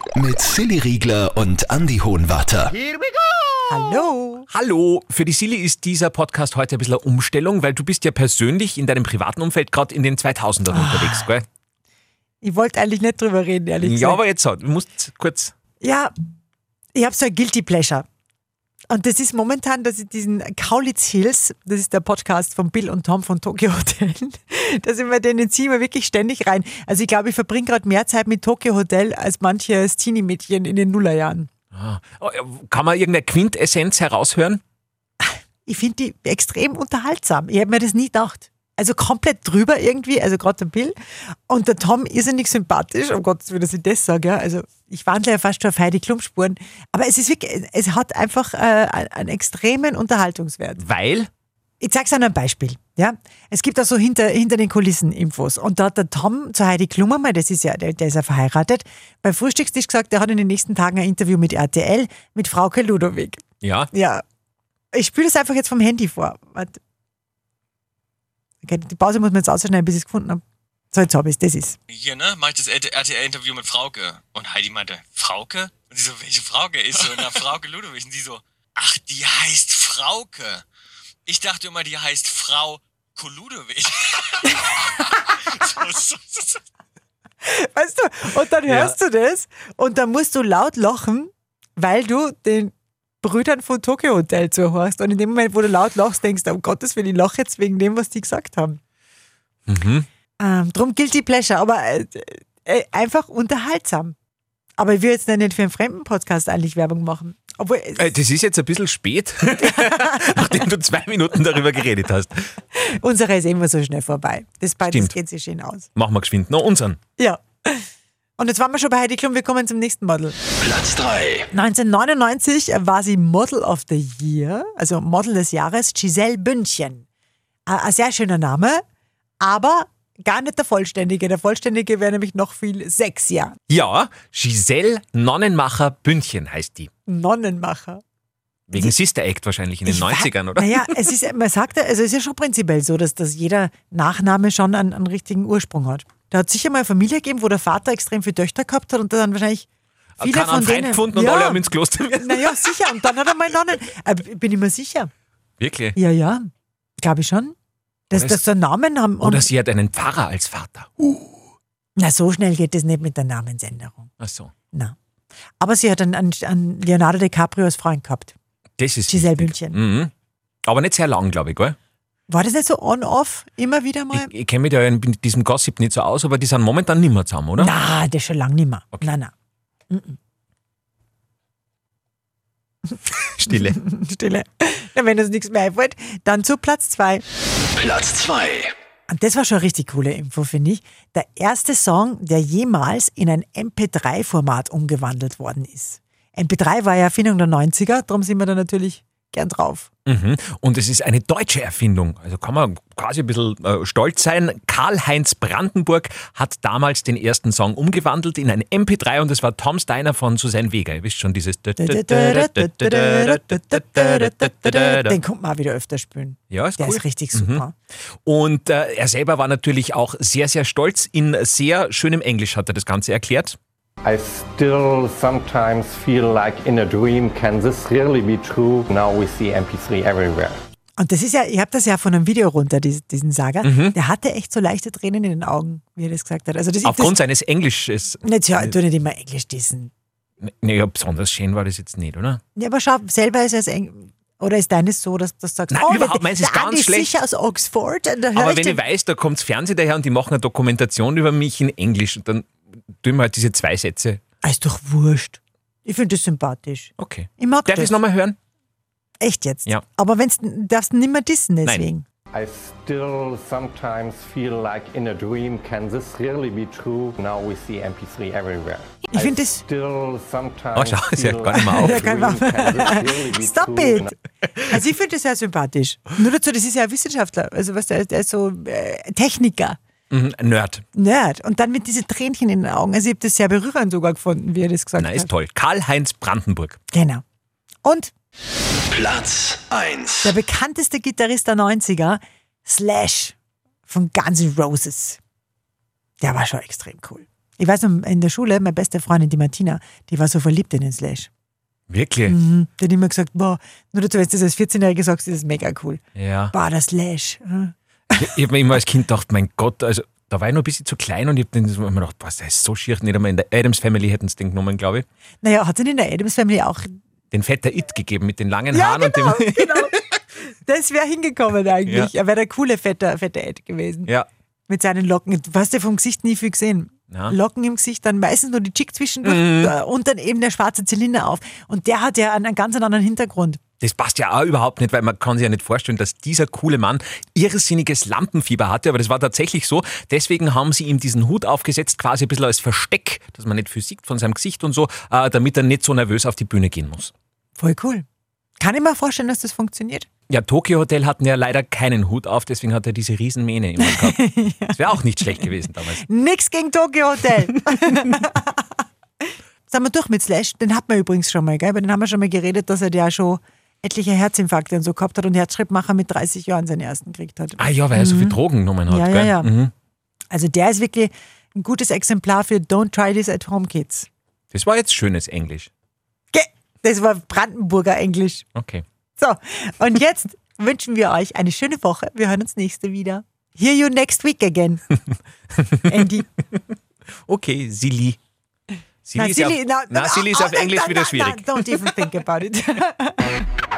Mit Silly Riegler und Andy Hohenwater. Hallo. Hallo, für die Silly ist dieser Podcast heute ein bisschen eine Umstellung, weil du bist ja persönlich in deinem privaten Umfeld gerade in den 2000ern Ah, unterwegs, gell? Ich wollte eigentlich nicht drüber reden, ehrlich Ja, gesagt. aber jetzt so, du musst kurz. Ja, ich habe so ein Guilty Pleasure. Und das ist momentan, dass ich diesen Kaulitz Hills, das ist der Podcast von Bill und Tom von Tokyo Hotel, da sind wir den ziehen wir wirklich ständig rein. Also ich glaube, ich verbringe gerade mehr Zeit mit Tokyo Hotel als manches Teenie-Mädchen in den Nullerjahren. Oh, ja, Kann man irgendeine Quintessenz heraushören? Ich finde die extrem unterhaltsam. Ich hätte mir das nie gedacht. Also komplett drüber irgendwie, also gerade der Bill. Und der Tom irrsinnig sympathisch. Um Gottes Willen, dass ich das sage. Ja. Also ich wandle ja fast schon auf Heidi Klum-Spuren. Aber es ist wirklich, es hat einfach äh, einen extremen Unterhaltungswert. Weil? Ich zeig's an einem Beispiel. Ja, es gibt da so hinter, hinter den Kulissen Infos. Und da hat der Tom zu Heidi Klum einmal, das ist ja, der, der ist ja verheiratet, beim Frühstückstisch gesagt, der hat in den nächsten Tagen ein Interview mit RTL mit Frauke Ludowig. Ja. Ja. Ich spiele das einfach jetzt vom Handy vor. Warte. Okay, die Pause muss man jetzt ausschneiden, bis ich es gefunden habe. So, jetzt habe ich es, das ist. hier, ne, mach ich das RTL-Interview mit Frauke. Und Heidi meinte, Frauke? Und sie so, welche Frauke? Ich so, na, Frauke Ludwig. Und sie so, ach, die heißt Frauke. Ich dachte immer, die heißt Frau Koludewig. so, so, so, so. Weißt du? Und dann hörst du das und dann musst du laut lachen, weil du den Brüdern von Tokyo Hotel zuhörst. Und in dem Moment, wo du laut lachst, denkst du, um Gottes Willen, ich lache jetzt wegen dem, was die gesagt haben. Mhm. Ähm, drum gilt die Pleasure, aber äh, äh, einfach unterhaltsam. Aber ich will jetzt nicht für einen fremden Podcast eigentlich Werbung machen. Obwohl, es- Äh, das ist jetzt ein bisschen spät, nachdem du zwei Minuten darüber geredet hast. Unsere ist immer so schnell vorbei. Das beides Stimmt. geht sich schön aus. Machen wir geschwind noch unseren. Ja. Und jetzt waren wir schon bei Heidi Klum, wir kommen zum nächsten Model. Platz 3. 1999 war sie Model of the Year, also Model des Jahres, Giselle Bündchen. Ein ein sehr schöner Name, aber gar nicht der vollständige. Der vollständige wäre nämlich noch viel sexier. Ja, Giselle Nonnenmacher Bündchen heißt die. Nonnenmacher. Wegen Sister Act wahrscheinlich in den 90ern, oder? Naja, es ist, man sagt ja, also es ist ja schon prinzipiell so, dass, dass jeder Nachname schon einen, einen richtigen Ursprung hat. Da hat sicher mal eine Familie gegeben, wo der Vater extrem viele Töchter gehabt hat und da dann wahrscheinlich viele Keiner von einen Feind denen. gefunden und ja, alle haben ins Kloster. Naja, sicher. Und dann hat er mal Nonnen. Äh, Bin ich mir sicher. Wirklich? Ja, ja. Glaube ich schon. Dass, Oder dass ist- der Namen haben. Oder Und, sie hat einen Pfarrer als Vater. na, so schnell geht das nicht mit der Namensänderung. Ach so. Na. Aber sie hat einen, einen, einen Leonardo DiCaprio als Freund gehabt. Das ist Giselle Bündchen. Mhm. Aber nicht sehr lang, glaube ich, gell? War das nicht so on-off? Immer wieder mal? Ich, ich kenne mich da in diesem Gossip nicht so aus, aber die sind momentan nimmer zusammen, oder? Na, das schon lange nicht mehr. Nein, nein. Stille. Stille. Na, wenn uns nichts mehr einfällt, dann zu Platz zwei. Platz 2. Und das war schon eine richtig coole Info, finde ich. Der erste Song, der jemals in ein MP3-Format umgewandelt worden ist. MP3 war ja Erfindung der 90er, darum sind wir da natürlich gern drauf. Mhm. Und es ist eine deutsche Erfindung. Also kann man quasi ein bisschen äh, stolz sein. Karl-Heinz Brandenburg hat damals den ersten Song umgewandelt in ein MP3 und es war Tom Steiner von Susanne Vega. Ihr wisst schon, dieses. Den kommt man auch wieder öfter spielen. Ja, ist Der cool. Mhm. ist richtig super. Und äh, er selber war natürlich auch sehr, sehr stolz. In sehr schönem Englisch hat er das Ganze erklärt. I still sometimes feel like in a dream. Can this really be true? Now we see MP3 everywhere. Und das ist ja, ich habe das ja von einem Video runter, dies- diesen Saga. Mhm. Der hatte echt so leichte Tränen in den Augen, wie er das gesagt hat. Also das, Aufgrund das, seines Englisches. jetzt, ja, tu nicht immer Englisch diesen. Naja, besonders schön war das jetzt nicht, oder? Ja, aber schau, selber ist es eng. Oder ist deines so, dass, dass du sagst, Nein, oh, überhaupt, der, meins ist der ganz Andi schlecht. sicher aus Oxford. und Da hör Aber ich wenn den, ich weiß, da kommt's Fernsehen daher und die machen eine Dokumentation über mich in Englisch und dann tun wir halt diese zwei Sätze. Ah, ist doch wurscht. Ich finde das sympathisch. Okay. Ich mag Darf ich das. es nochmal hören? Echt jetzt. Ja. Aber wenn's, darfst du nicht mehr dissen deswegen. I still sometimes feel like in a dream. Can this really be true? Now we see MP3 everywhere. Ich finde I das- still sometimes Oh, schau, es feel hört gar nicht mehr auf. like in a Hört gar nicht mehr dream. Can this really genau. be Stop true? it! Also ich finde das sehr sympathisch. Nur dazu, das ist ja ein Wissenschaftler. Also was der, der ist so äh, Techniker, Mhm, Nerd. Nerd. Und dann mit diesen Tränchen in den Augen. Also ich habe das sehr berührend sogar gefunden, wie er das gesagt Na, hat. ist toll. Karl-Heinz Brandenburg. Genau. Und Platz 1. Der bekannteste Gitarrist der 90er, Slash, von Guns N' Roses. Der war schon extrem cool. Ich weiß noch, in der Schule, meine beste Freundin, die Martina, die war so verliebt in den Slash. Wirklich? Mhm. Die hat immer gesagt, boah, nur dazu, wenn du das als 14-Jährige sagst, ist das mega cool. Ja. Boah, der Slash. hm. Ich, ich habe mir immer als Kind gedacht, mein Gott, also da war ich noch ein bisschen zu klein und ich habe mir gedacht, boah, der ist so schier. Nicht einmal in der Adams Family hätten sie den genommen, glaube ich. Naja, hat es in der Adams Family auch. Den Vetter It gegeben mit den langen Ja, Haaren genau, und dem. genau. Das wäre hingekommen eigentlich. Er wäre der coole, fette, fette Ed gewesen. Ja. Mit seinen Locken. Du hast ja vom Gesicht nie viel gesehen. Na. Locken im Gesicht, dann meistens nur die Chick zwischendurch äh, und dann eben der schwarze Zylinder auf. Und der hat ja einen, einen ganz anderen Hintergrund. Das passt ja auch überhaupt nicht, weil man kann sich ja nicht vorstellen, dass dieser coole Mann irrsinniges Lampenfieber hatte, aber das war tatsächlich so. Deswegen haben sie ihm diesen Hut aufgesetzt, quasi ein bisschen als Versteck, dass man nicht viel sieht von seinem Gesicht und so, äh, damit er nicht so nervös auf die Bühne gehen muss. Voll cool. Kann ich mir vorstellen, dass das funktioniert. Ja, Tokyo Hotel hatten ja leider keinen Hut auf, deswegen hat er diese Riesenmähne immer gehabt. Das wäre auch nicht schlecht gewesen damals. Nix gegen Tokyo Hotel. Sind wir durch mit Slash? Den hat man übrigens schon mal, gell? Über den haben wir schon mal geredet, dass er ja schon etliche Herzinfarkte und so gehabt hat und Herzschrittmacher mit 30 Jahren seinen ersten gekriegt hat. Ah ja, weil er so viel Drogen genommen hat, Mhm. Ja, ja, gell? ja. Mhm. Also der ist wirklich ein gutes Exemplar für Don't Try This at Home Kids. Das war jetzt schönes Englisch. Geh! Das war Brandenburger Englisch. Okay. So, und jetzt wünschen wir euch eine schöne Woche. Wir hören uns nächste wieder. Hear you next week again. Andy. Okay, Silly. Silly ist Silly, auf, na, na, na, Silly ist oh, auf na, Englisch na, wieder na, schwierig. na, Don't even think about it.